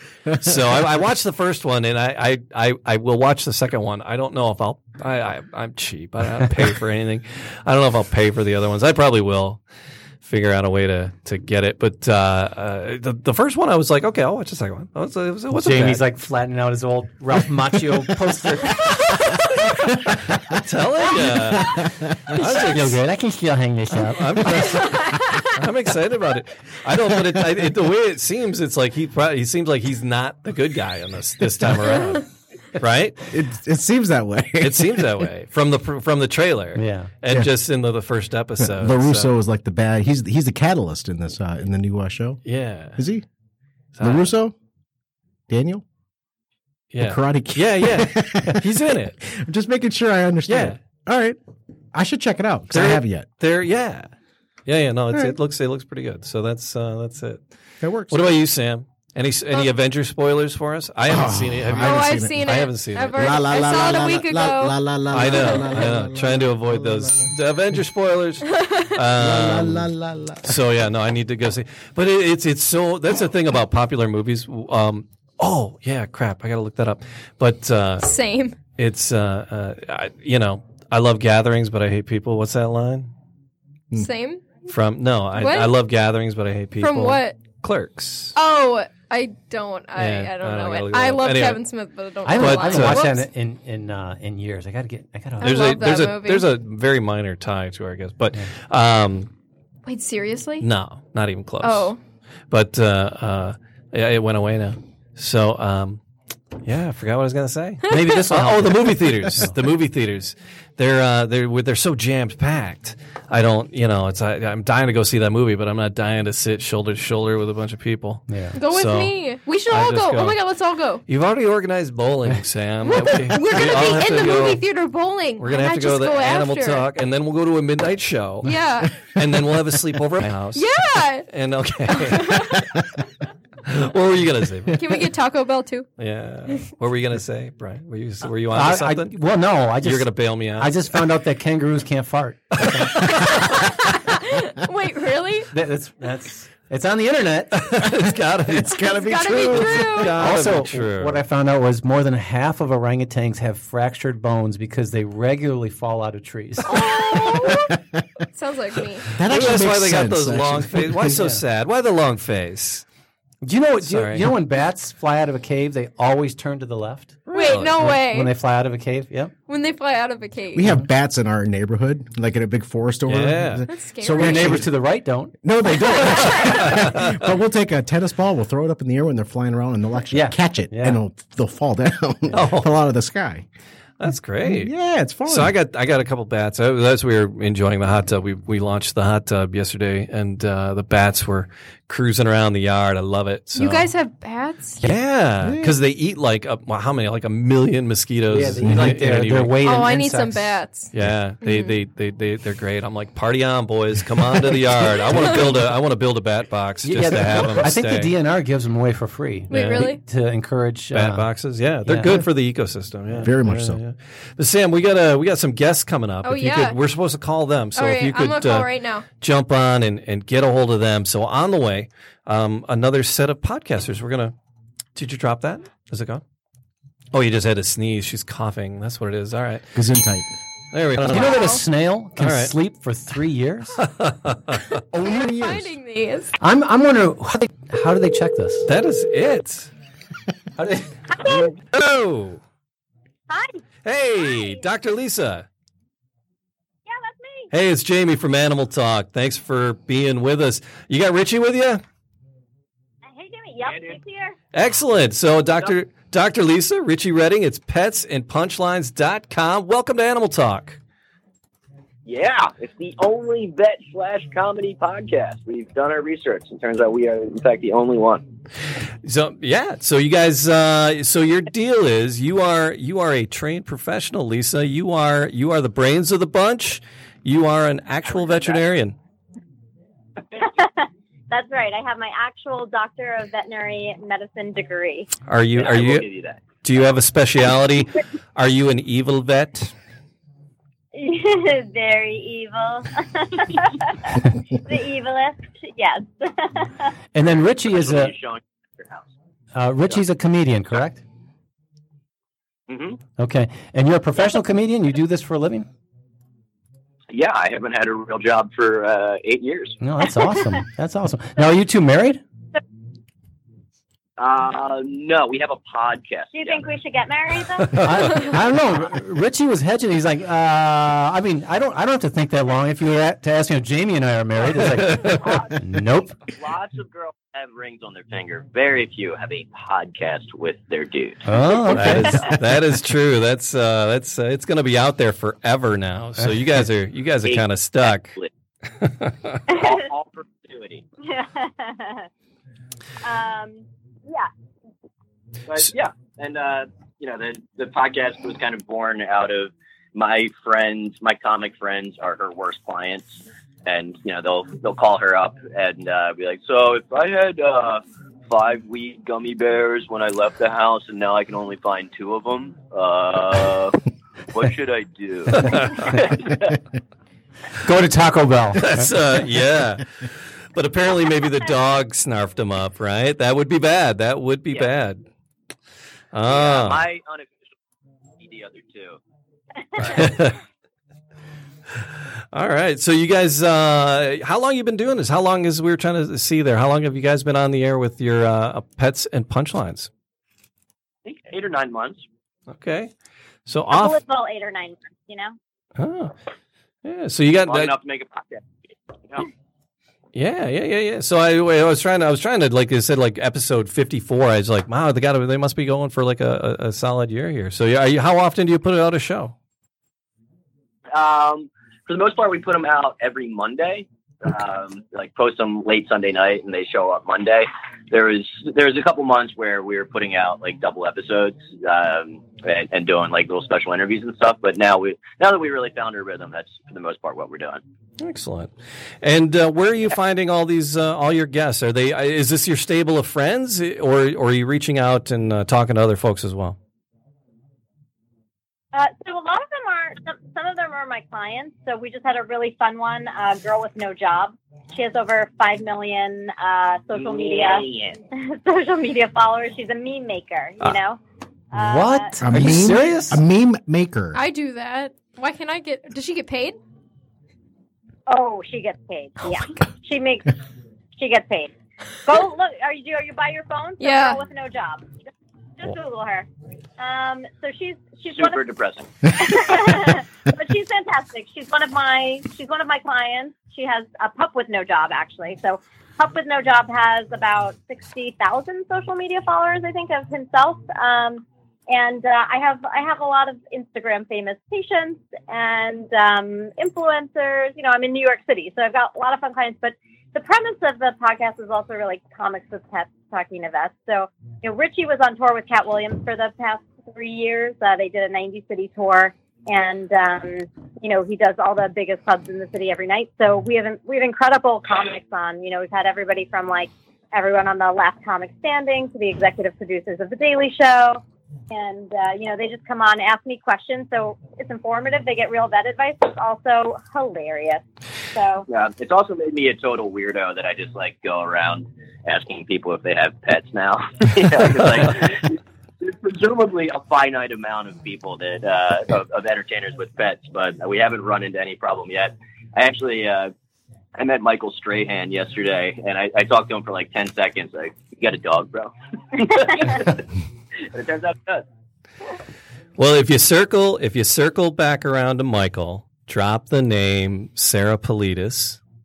So I, I watched the first one and I, I, I, I will watch the second one. I don't know if I'll I, I I'm cheap. I don't pay for anything. I don't know if I'll pay for the other ones. I probably will figure out a way to to get it. But uh, uh, the the first one I was like okay I'll watch the second one. What's it was, it wasn't Jamie's bad. like flattening out his old Ralph Macchio poster. telling you. no good. I can still hang this up. I'm, I'm excited about it. I don't, but it, I, it, the way it seems, it's like he probably he seems like he's not the good guy on this this time around, right? It, it seems that way. It seems that way from the from the trailer, Yeah. and just in the, the first episode, LaRusso so- is like the bad. He's he's the catalyst in this uh, in the new uh, show. yeah, Is he? LaRusso? Daniel? yeah, Karate Kid? yeah, yeah. He's in it. I'm just making sure I understand. All right. I should check it out because I There- haven't yet. There, yeah, yeah, yeah. No, it's, it looks it looks pretty good. So that's uh, that's it. That works. What about you, Sam? Any any Avenger spoilers for us? I haven't seen it. Have you? Oh, haven't I've seen it. seen it. I haven't seen I've it. already- I saw it a week ago. I know, I know. Trying to avoid those Avenger spoilers. Um, so yeah, no, I need to go see. But it, it's it's so that's the thing about popular movies. Um, oh yeah, crap, I gotta look that up. But uh, Same. it's uh, uh, I, you know, I love gatherings, but I hate people. What's that line Hmm. Same. from? No, I, What? I love gatherings, but I hate people. From what? Clerks. Oh, I don't. I, Yeah, I don't I don't know gotta it. look it I up. love Anyway. Kevin Smith, but I don't. I haven't, know But, I haven't uh, watched Whoops. that in in, in, uh, in years. I gotta get. I gotta. There's love a there's that a movie. there's a very minor tie to her, I guess, but um, Wait, seriously? no, not even close. Oh, but uh, uh, yeah, it went away now. So um, yeah, I forgot what I was gonna say. Maybe this one. oh, the movie theaters. the movie theaters. They're uh, they're with- they're so jammed packed. I don't, you know, it's I, I'm dying to go see that movie, but I'm not dying to sit shoulder to shoulder with a bunch of people. Yeah. go with So, me. We should I all just go. go- Oh my god, let's all go. You've already organized bowling, Sam. We're We're gonna be in the movie theater bowling. We're gonna have Why to not go to the just Animal after? Talk, and then we'll go to a midnight show. Yeah. And then we'll have a sleepover at my house. Yeah. And okay. what were you gonna say? Can we get Taco Bell too? Yeah. What were you gonna say, Brian? Were you were you on I, I, something? well, no. I just You're gonna bail me out. I just found out that kangaroos can't fart. Wait, really? That- that's that's it's on the internet. it's gotta be. It's gotta be Gotta be true. gotta also, be true. what I found out was more than half of orangutans have fractured bones because they regularly fall out of trees. Oh. Sounds like me. That Maybe that's actually makes why they got sense, those actually. long face. Why so sad? Why the long face? do you know? Do you, Sorry. you know when bats fly out of a cave, they always turn to the left Wait, no way. when they fly out of a cave. Yep. fly out of a cage. We have bats in our neighborhood, like in a big forest over. Yeah. That's scary. So we Your Your actually- neighbors to the right don't. No, they don't. actually. but we'll take a tennis ball, we'll throw it up in the air when they're flying around, and they'll actually Yeah. catch it, Yeah. and it'll, they'll fall down, Oh. fall out of the sky. That's great. Yeah, it's fun. So I got I got a couple bats. I, that's we were enjoying the hot tub. We we launched the hot tub yesterday, and uh, the bats were cruising around the yard. I love it. So. You guys have bats? Yeah, because they eat like a, well, how many? Like a million mosquitoes. Yeah, they in- eat like in their, an their evening. weight. Oh, in I need some insects. bats. Yeah, they, they, they, they, they're great. I'm like, party on, boys! Come on to the yard. I want to build a I want to build a bat box just to have them. I think stay. the DNR gives them away for free. Wait, really? To encourage. bat uh, boxes. Yeah, they're yeah. good for the ecosystem. Yeah, Very much so. Yeah. But Sam, we got a we got some guests coming up. Oh, if you yeah. could, we're supposed to call them. So All if right, you I'm could gonna call uh, right now. jump on and, and get a hold of them. So on the way, um, another set of podcasters. We're gonna did you drop that? Is it gone? Oh, you just had a sneeze. She's coughing. That's what it is. All right. Gesundheit. There we go. You know that a snail can All right. sleep for three years? Only years. Finding these. I'm, I'm wondering how, they, how do they check this? That is it. How do they, Hello. Hi. Hey, Dr. Lisa. Yeah, that's me. Hey, it's Jamie from Animal Talk. Thanks for being with us. You got Richie with you? Hey, Jimmy. Yep, he's here. Excellent. So, Dr. Dr. Lisa, Richie Redding, it's pets and punchlines.com. Welcome to Animal Talk. Yeah, it's the only vet slash comedy podcast. We've done our research, and turns out we are, in fact, the only one. So, yeah, so you guys uh, so your deal is you are you are a trained professional, Lisa. You are you are the brains of the bunch. You are an actual veterinarian. That's right. I have my actual Doctor of Veterinary Medicine degree. Are you And are I will you give you that? do you have a speciality? Are you an evil vet? Very evil. the evilest, yes. and then Richie is a Showing your house. uh, Richie's a comedian, correct? hmm Okay, and you're a professional comedian. You do this for a living? Yeah, I haven't had a real job for uh, eight years. No, that's awesome. That's awesome. Now, are you two married? Uh, no, we have a podcast. Do you together. think we should get married, though? I, I don't know. R- Richie was hedging. He's like, uh, I mean, I don't, I don't have to think that long. If you were at, to ask me if Jamie and I are married, it's like, nope. Lots of girls have rings on their finger. Very few have a podcast with their dude. Oh, okay. that is that is true. That's uh, that's uh, it's going to be out there forever now. So you guys are you guys are kind of stuck. all, all perpetuity. um, yeah. But yeah, and uh, you know, the the podcast was kind of born out of my friends, my comic friends are her worst clients, and you know they'll they'll call her up and uh, be like, so if I had uh, five weed gummy bears when I left the house, and now I can only find two of them, uh, what should I do? Go to Taco Bell. That's uh, yeah. But apparently, maybe the dog snarfed him up. Right? That would be bad. That would be Yeah. bad. Oh. my unofficial be the other two. All right. So you guys, uh, how long you been doing this? How long is we were trying to see there? How long have you guys been on the air with your uh, pets and punchlines? I think eight or nine months. Okay. So Couple off. of little eight or nine months, you know? Oh. Yeah. So you got Long that, enough to make a podcast. Yeah. Yeah, yeah, yeah, yeah. So I, I was trying to, I was trying to, like I said, like episode fifty-four. I was like, wow, they got, to they must be going for like a, a, a solid year here. So, yeah, are you, how often do you put out a show? Um, for the most part, we put them out every Monday. Um, like post them late Sunday night, and they show up Monday. There was there was a couple months where we were putting out like double episodes um, and, and doing like little special interviews and stuff. But now we now that we really found our rhythm, that's for the most part what we're doing. Excellent. And uh, where are you finding all these, uh, all your guests? Are they? Is this your stable of friends, or, or are you reaching out and uh, talking to other folks as well? Uh, so a lot of them are some, some of them are my clients. So we just had a really fun one. A girl with no job. She has over five million uh, social media social media followers. She's a meme maker. You Ah. know. Uh, what? A Are you meme? serious? A meme maker. I do that. Why can't I get? Does she get paid? Oh, she gets paid. Yeah, she makes. She gets paid. Go look. Are you are you by your phone? So Yeah. Girl with no job. Just, just Google her. Um. So she's she's Super one of, depressing. but she's fantastic. She's one of my she's one of my clients. She has a pup with no job actually. So pup with no job has about sixty thousand social media followers, I think, of himself. Um, and uh, I have I have a lot of Instagram famous patients and um, influencers. You know, I'm in New York City, so I've got a lot of fun clients. But the premise of the podcast is also really comics with pets talking to vets. So you know, Richie was on tour with Cat Williams for the past three years. Uh, they did a 90 city tour and um, you know he does all the biggest clubs in the city every night. So we have we have incredible comics on. You know we've had everybody from like everyone on the last comic standing to the executive producers of the Daily Show and uh, you know they just come on, ask me questions. So it's informative. They get real vet advice. It's also hilarious. So Yeah, it's also made me a total weirdo that I just like go around asking people if they have pets now. You know, 'cause, like, there's presumably a finite amount of people that uh, of, of entertainers with pets, but we haven't run into any problem yet. I actually uh, I met Michael Strahan yesterday, and I, I talked to him for like ten seconds. Like, you got a dog, bro? and it turns out he does. Well, if you circle, if you circle back around to Michael, drop the name Sarah Politis.